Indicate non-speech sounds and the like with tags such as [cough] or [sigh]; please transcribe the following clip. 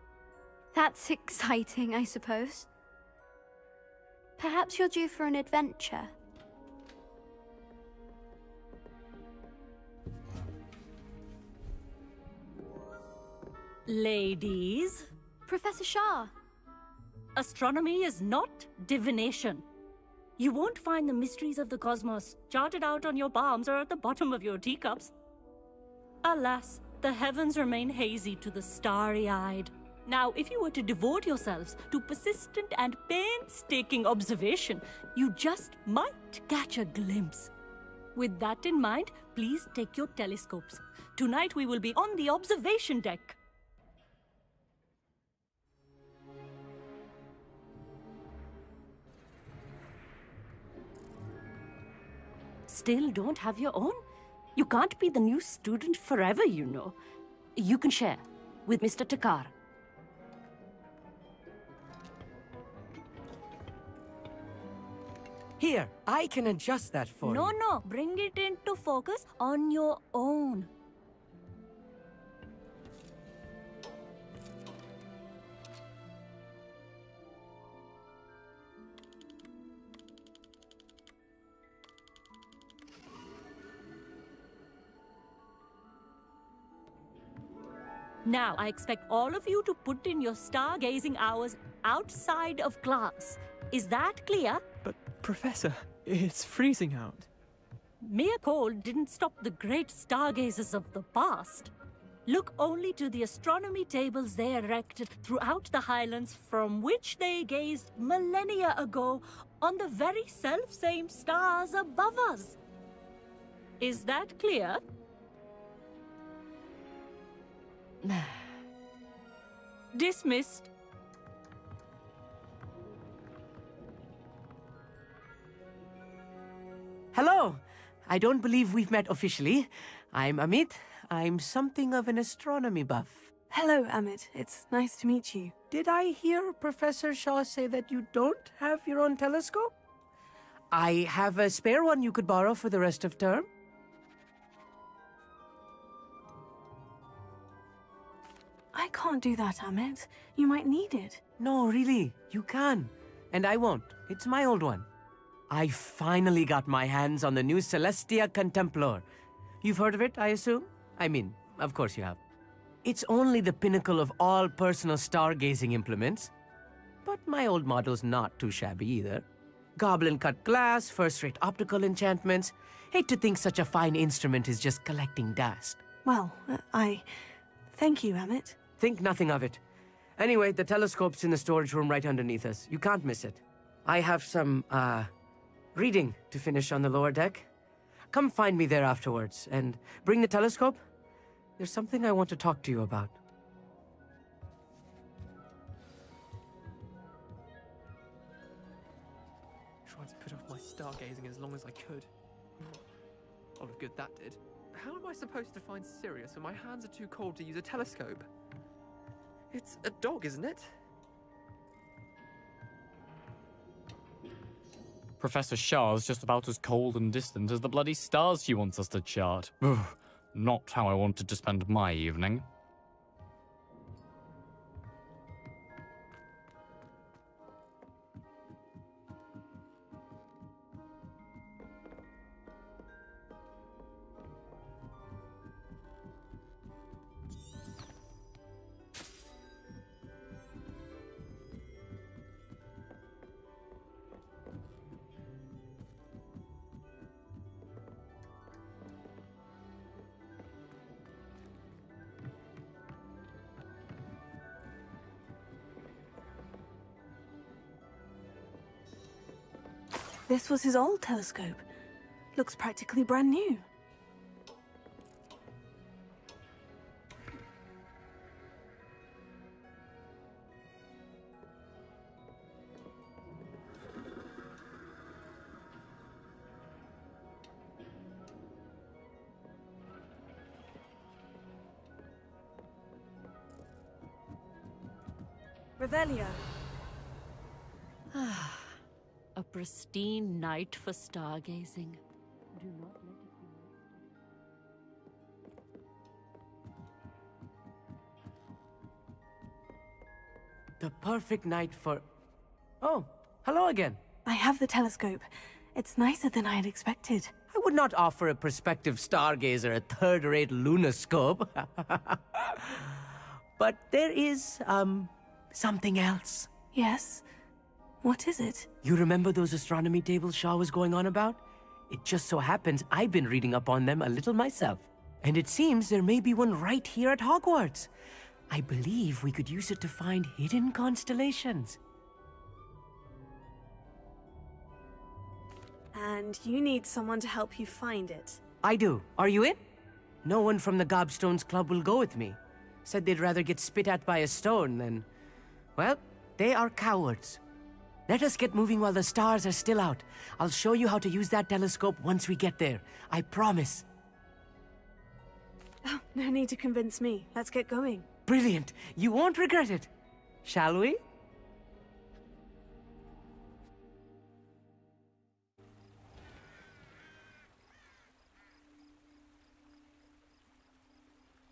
That's [laughs] exciting, I suppose. Perhaps you're due for an adventure. Ladies, Professor Shah, astronomy is not divination. You won't find the mysteries of the cosmos charted out on your palms or at the bottom of your teacups. Alas, the heavens remain hazy to the starry eyed. Now, if you were to devote yourselves to persistent and painstaking observation, you just might catch a glimpse. With that in mind, please take your telescopes. Tonight we will be on the observation deck. Still don't have your own? You can't be the new student forever, you know. You can share with Mr. Thakkar. Here, I can adjust that for No, you. no, no. bring it into focus on your own. Now, I expect all of you to put in your stargazing hours outside of class. Is that clear? But, Professor, it's freezing out. Mere cold didn't stop the great stargazers of the past. Look only to the astronomy tables they erected throughout the highlands from which they gazed millennia ago on the very self-same stars above us. Is that clear? [sighs] Dismissed. Hello! I don't believe we've met officially. I'm Amit. I'm something of an astronomy buff. Hello, Amit. It's nice to meet you. Did I hear Professor Shah say that you don't have your own telescope? I have a spare one you could borrow for the rest of term. Can't do that, Amit. You might need it. No, really, you can. And I won't. It's my old one. I finally got my hands on the new Celestia Contemplor. You've heard of it, I assume? I mean, of course you have. It's only the pinnacle of all personal stargazing implements. But my old model's not too shabby either. Goblin cut glass, first rate optical enchantments. Hate to think such a fine instrument is just collecting dust. Well, uh, I. Thank you, Amit. Think nothing of it. Anyway, the telescope's in the storage room right underneath us. You can't miss it. I have some, uh, reading to finish on the lower deck. Come find me there afterwards, and bring the telescope. There's something I want to talk to you about. Tried to put off my stargazing as long as I could. A lot of good that did. How am I supposed to find Sirius when my hands are too cold to use a telescope? It's a dog, isn't it? Professor Shah's just about as cold and distant as the bloody stars she wants us to chart. [sighs] Not how I wanted to spend my evening. This was his old telescope. Looks practically brand new. Revelio. [sighs] Ah a pristine night for stargazing. Do not let it be wasted. The perfect night for... Oh, hello again. I have the telescope. It's nicer than I had expected. I would not offer a prospective stargazer a third-rate lunoscope. [laughs] but there is, um, something else. Yes? What is it? You remember those astronomy tables Shah was going on about? It just so happens I've been reading up on them a little myself. And it seems there may be one right here at Hogwarts. I believe we could use it to find hidden constellations. And you need someone to help you find it. I do. Are you in? No one from the Gobstones Club will go with me. Said they'd rather get spit at by a stone than. Well, they are cowards. Let us get moving while the stars are still out. I'll show you how to use that telescope once we get there. I promise. Oh, no need to convince me. Let's get going. Brilliant. You won't regret it. Shall we?